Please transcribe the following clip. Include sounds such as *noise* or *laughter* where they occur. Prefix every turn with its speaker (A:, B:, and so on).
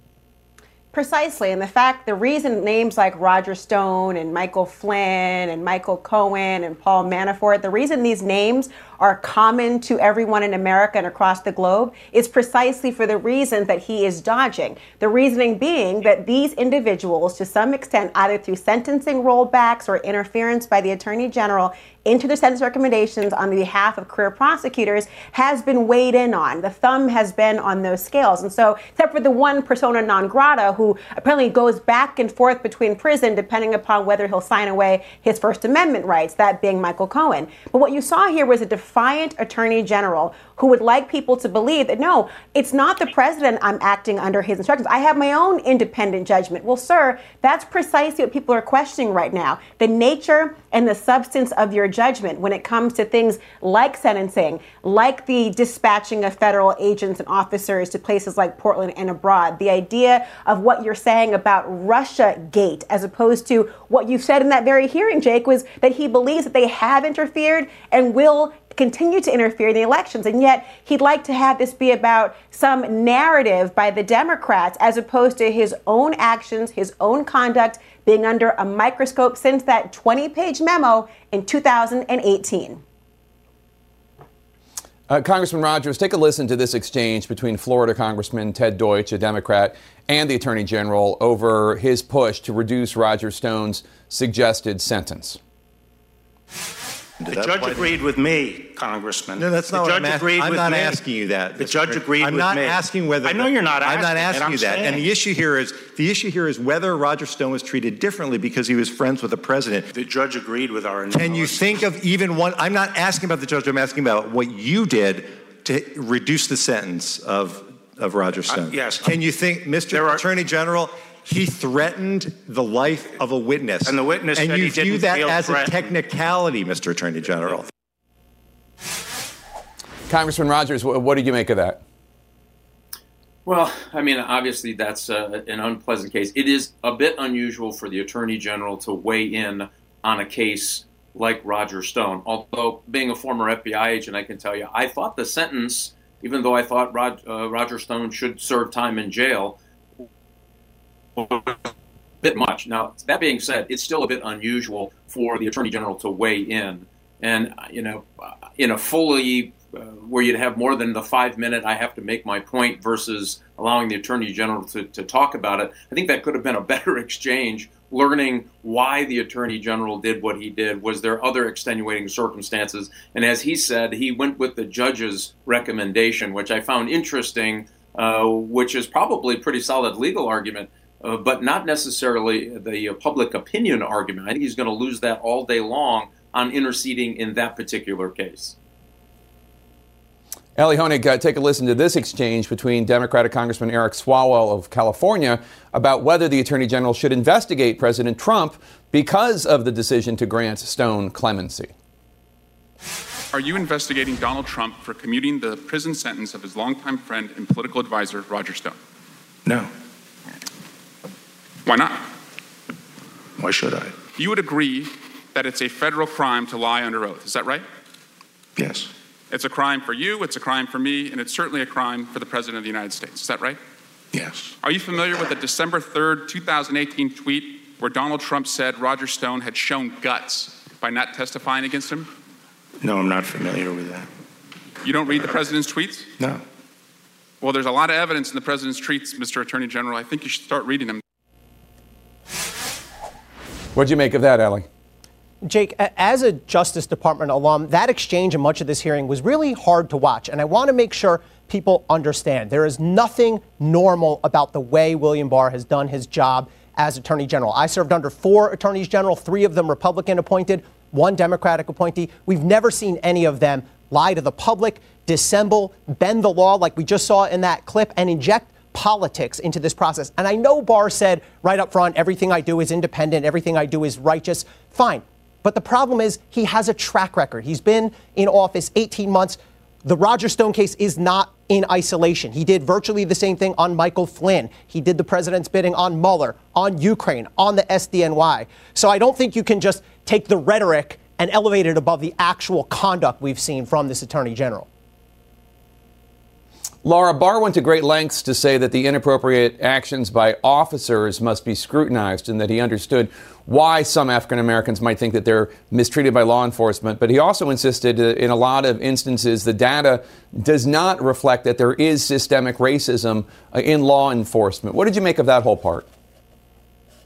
A: Precisely. And the fact, the reason names like Roger Stone and Michael Flynn and Michael Cohen and Paul Manafort, the reason these names are common to everyone in America and across the globe is precisely for the reason that he is dodging. The reasoning being that these individuals, to some extent, either through sentencing rollbacks or interference by the Attorney General into the sentence recommendations on behalf of career prosecutors, has been weighed in on. The thumb has been on those scales. And so, except for the one persona non grata who apparently goes back and forth between prison depending upon whether he'll sign away his First Amendment rights, that being Michael Cohen. But what you saw here was a defiant attorney general who would like people to believe that no, it's not the president I'm acting under his instructions. I have my own independent judgment. Well, sir, that's precisely what people are questioning right now. The nature and the substance of your judgment when it comes to things like sentencing, like the dispatching of federal agents and officers to places like Portland and abroad. The idea of what you're saying about Russia Gate, as opposed to what you said in that very hearing, Jake, was that he believes that they have interfered and will continue to interfere in the elections. And yet he'd like to have this be about some narrative by the Democrats as opposed to his own actions, his own conduct being under a microscope since that 20 page memo in 2018.
B: Uh, Congressman Rogers, take a listen to this exchange between Florida Congressman Ted Deutch, a Democrat, and the Attorney General over his push to reduce Roger Stone's suggested sentence.
C: The judge agreed with me, Congressman.
D: No, that's not
C: the
D: what
C: judge
D: I'm
C: agreed
D: I'm not
C: me.
D: asking you that.
C: The
D: Mr.
C: judge agreed
D: I'm
C: with
D: not
C: me.
D: asking whether.
C: I know you're not asking.
D: I'm not
C: asking,
D: asking you
C: I'm
D: that. And the issue here is the issue here is whether Roger Stone was treated differently because he was friends with the president.
C: The judge agreed with our
D: Can you think of even one? I'm not asking about the judge. I'm asking about what you did to reduce the sentence of of Roger Stone.
C: yes.
D: Can you think, Mr. Attorney General? He threatened the life of a witness,
C: And the witness
D: and
C: said
D: you
C: he
D: view
C: didn't
D: that
C: feel
D: as
C: threatened.
D: a technicality, Mr. Attorney General.
B: Congressman Rogers, what did you make of that?
E: Well, I mean, obviously that's uh, an unpleasant case. It is a bit unusual for the Attorney General to weigh in on a case like Roger Stone. Although, being a former FBI agent, I can tell you, I thought the sentence, even though I thought Rod, uh, Roger Stone should serve time in jail, was a bit much. Now, that being said, it's still a bit unusual for the Attorney General to weigh in. And, you know, in a fully uh, where you'd have more than the five minute I have to make my point versus allowing the Attorney General to, to talk about it. I think that could have been a better *laughs* exchange, learning why the Attorney General did what he did. Was there other extenuating circumstances? And as he said, he went with the judge's recommendation, which I found interesting, uh, which is probably a pretty solid legal argument. Uh, but not necessarily the uh, public opinion argument. I think he's going to lose that all day long on interceding in that particular case.
B: Elie Honig, uh, take a listen to this exchange between Democratic Congressman Eric Swalwell of California about whether the Attorney General should investigate President Trump because of the decision to grant Stone clemency.
F: Are you investigating Donald Trump for commuting the prison sentence of his longtime friend and political advisor, Roger Stone?
C: No.
F: Why not?
C: Why should I?
F: You would agree that it's a federal crime to lie under oath. Is that right?
C: Yes.
F: It's a crime for you, it's a crime for me, and it's certainly a crime for the President of the United States. Is that right?
C: Yes.
F: Are you familiar with the December 3rd, 2018 tweet where Donald Trump said Roger Stone had shown guts by not testifying against him?
C: No, I'm not familiar with that.
F: You don't read the President's tweets?
C: No.
F: Well, there's a lot of evidence in the President's tweets, Mr. Attorney General. I think you should start reading them.
B: What'd you make of that, Elie?
G: Jake, as a Justice Department alum, that exchange and much of this hearing was really hard to watch. And I want to make sure people understand there is nothing normal about the way William Barr has done his job as Attorney General. I served under four attorneys general, three of them Republican appointed. one Democratic appointee. We've never seen any of them lie to the public, dissemble, bend the law like we just saw in that clip, and inject politics into this process. And I know Barr said right up front, everything I do is independent, everything I do is righteous. Fine. But the problem is he has a track record. He's been in office 18 months. The Roger Stone case is not in isolation. He did virtually the same thing on Michael Flynn. He did the president's bidding on Mueller, on Ukraine, on the SDNY. So I don't think you can just take the rhetoric and elevate it above the actual conduct we've seen from this attorney general.
B: Laura Barr went to great lengths to say that the inappropriate actions by officers must be scrutinized and that he understood why some African Americans might think that they're mistreated by law enforcement. But he also insisted uh, in a lot of instances the data does not reflect that there is systemic racism uh, in law enforcement. What did you make of that whole part?